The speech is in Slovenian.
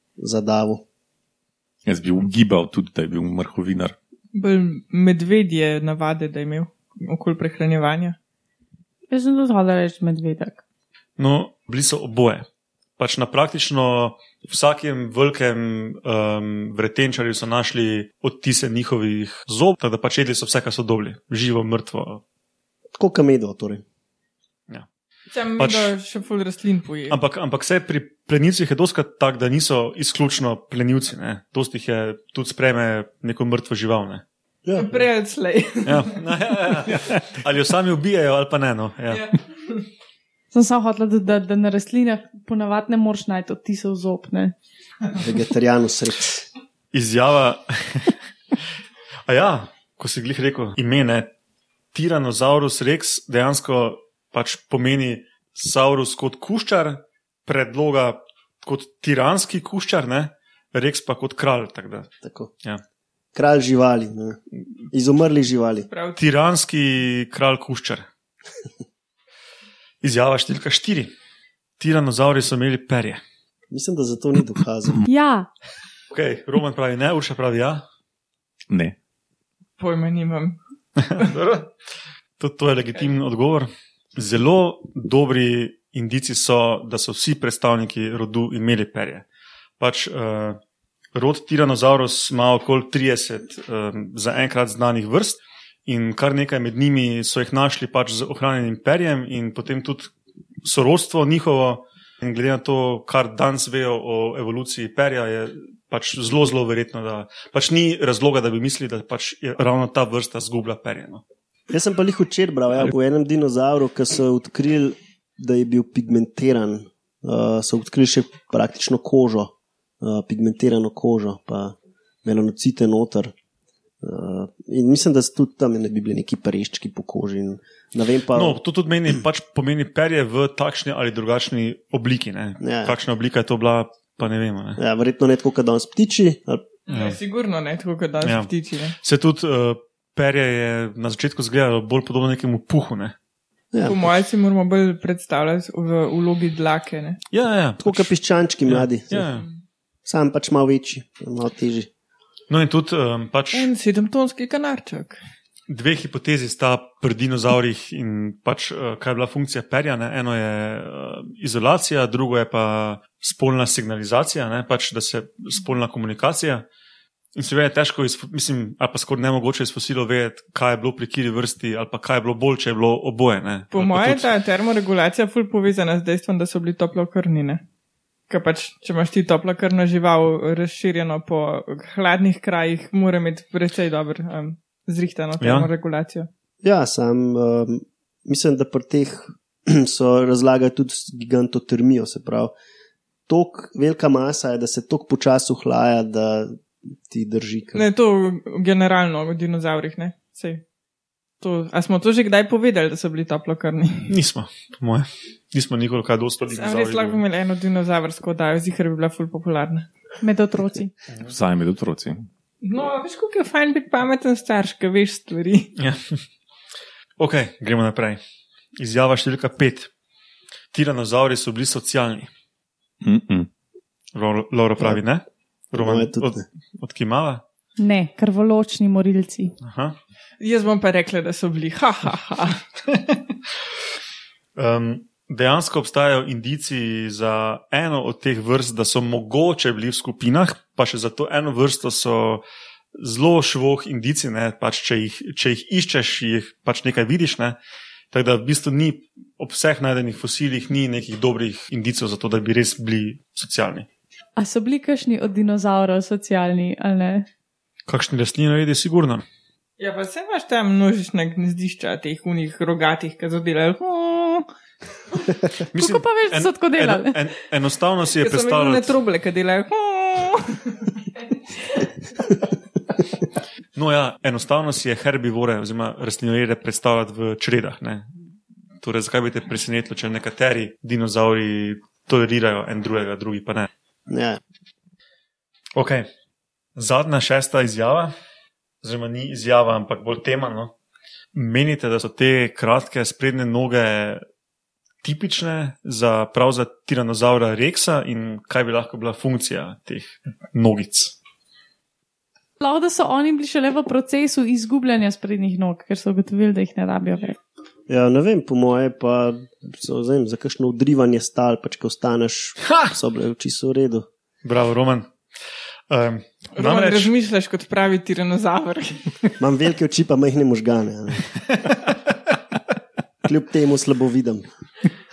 zadavo. Jaz bi ugibal tudi, da je bil mrhovinar. Bolj medvedje navade, da je imel okoli prehranjevanja. Jaz sem tudi hodila reči medvedek. No, bili so oboje. Pač na praktično vsakem velikem um, vretenčarju so našli odtise njihovih zob, tako da pač jedli so vse, kar so dobili, živo, mrtvo. Tako kamedo, torej. Tam Pač- pač, še ful rastlin poje. Ampak, ampak vse pri plenilcih je doskrat tako, da niso izključno plenilci. Ne? Dosti jih je tudi spreme neko mrtvo žival. Ne? Ja, Prej ali slej. Ja. Ja, ja, ja. Ali jo sami ubijajo, ali pa ne. No? Ja. Ja. Sem samo hotela, da, da, da na rastlinah ponavadi ne moreš najti odtisov zob. Ne? vegetarijanov sred. Izjava. A ja, ko si glih rekel imene, Tyrannosaurus rex dejansko pač pomeni Saurus kot kuščar, predloga kot tiranski kuščar, ne? Rex pa kot kralj. tako da. Tako. Ja. Kralj živali, ne. izumrli živali. Prav, Tiranski kralj kuščar. Izjava številka štiri. Tiranozauri so imeli perje. Mislim, da zato ni dokazano. Ja, Okay, Roman pravi ne, Urša pravi ja. Ne. pojma nimam. Dobro. To, to je legitimen odgovor. Zelo dobri indici so, da so vsi predstavniki rodu imeli perje. Pač, uh, rod Tyrannosaurus ima okoli 30 um, zaenkrat znanih vrst, in kar nekaj med njimi so jih našli pač z ohranjenim perjem, in potem tudi sorodstvo njihovo. In glede na to, kar danes vejo o evoluciji perja, je pač zelo, zelo verjetno, da pač ni razloga, da bi mislili, da pač je ravno ta vrsta zgubila perje. No. Jaz sem pa jih včeraj bral ja, o enem dinozauru, ki so odkrili, da je bil pigmentiran. Uh, so odkrili še praktično kožo, uh, pigmentirano kožo, pa melanocite noter. Uh, in mislim, da tudi tam ne bi bili neki pereščki po koži. In, ne vem pa, No, to tudi meni, pač pomeni perje v takšni ali drugačni obliki. Ne? Ja. Kakšna oblika je to bila, pa ne vemo. Ne? ja, verjetno ne tako, kot danes ptiči. Ali, Ja. Sigurno ne, tako kot danes Ja. ja. ptiči. Ne. Se tudi uh, perje je na začetku izgledalo bolj podobno nekemu puhu. Ne? ja, Po mojem si moramo bolj predstavljati v vlogi dlake. Ne. Ja, ja. tako kot piščančki mladi. Ja, ja. Sam pač malo večji, malo težji. No, in tudi um, pač En sedemtonski kanarček. dve hipotezi sta pri dinozaurih in pač uh, kaj je bila funkcija perja. Ne? Eno je uh, izolacija, drugo je pa spolna signalizacija, ne? pač da se spolna komunikacija. In seveda je težko, iz, mislim, ali pa skoraj nemogoče iz fosilov vedeti, kaj je bilo pri kiri vrsti, ali pa kaj je bilo bolj, če je bilo oboje. Ne? Po mojem je tudi- ta termoregulacija ful povezana z dejstvom, da so bili toplokrvnine. Ker pač, če imaš ti toplokrvno žival razširjeno po hladnih krajih, mora imeti precej dobro um, zrihtano Ja. termoregulacijo. Ja, sam um, mislim, da pri teh so razlagali tudi gigantotermijo, se pravi, tako velika masa je, da se tako počasi ohlaja, da ti drži. kar- Ne, to generalno v dinozaurih, ne. Sej. To, a smo to že kdaj povedali, da so bili toplokrvni? Nismo, po moje. Nismo nikoli kaj Sam res lahko imeli eno dinozavrsko oddajo, zihar bi bila ful popularna. med otroci. Vsaj med otroci. No, veš, kako je fajn biti pameten starš, ki veš stvari. Ja. Ok, gremo naprej. Izjava številka pet. Tiranozauri so bili socialni. Mm -mm. Laura pravi ne. Roman, Moje tudi od, ne. odkimava. Ne, krvoločni morilci. Aha. Jaz bom pa rekla, da so bili, ha, ha, ha. Um, dejansko obstajajo indici za eno od teh vrst, da so mogoče bili v skupinah, pa še za to eno vrsto so zelo švoh indici. Ne, pač če, jih, če jih iščeš, jih pač nekaj vidiš. Ne. Tako da v bistvu ni ob vseh najdenih fosilih ni nekih dobrih indicov za to, da bi res bili socialni. A so bili kakšni od dinozaurov socialni ali ne? Kakšni rastline jedi, sigurno. Ja, pa se imaš tam množična gnezdišča teh unih rogatih, ki so delali. "Hm", Kako pa veš, da so tako delali? En, en, enostavno si je predstavljati. ne troble, ki delajo. No, ja, enostavno si je herbivore oziroma rastlinojede predstavljati v čredah. Ne? Torej, zakaj bi te presenetilo, če nekateri dinozauri tolerirajo en drugega, drugi pa ne? Ja. Ok, zadnja šesta izjava, oziroma ni izjava, ampak bolj tema. No? Menite, da so te kratke sprednje noge tipične za prav za tiranozaura Rexa in kaj bi lahko bila funkcija teh nogic? Lahko da so oni bili šele v procesu izgubljanja sprednjih nog, ker so ugotovili, da jih ne rabijo več. ja, ne vem, po moje pa so vem, za kakšno udrivanje stal, pač ko ostaneš, so bile čisto v redu. Bravo, Roman. Um, Roman, namreč, razmišljaš kot pravi tiranozaur. Imam velike oči, pa majhne možgane. Kljub temu slabo vidim.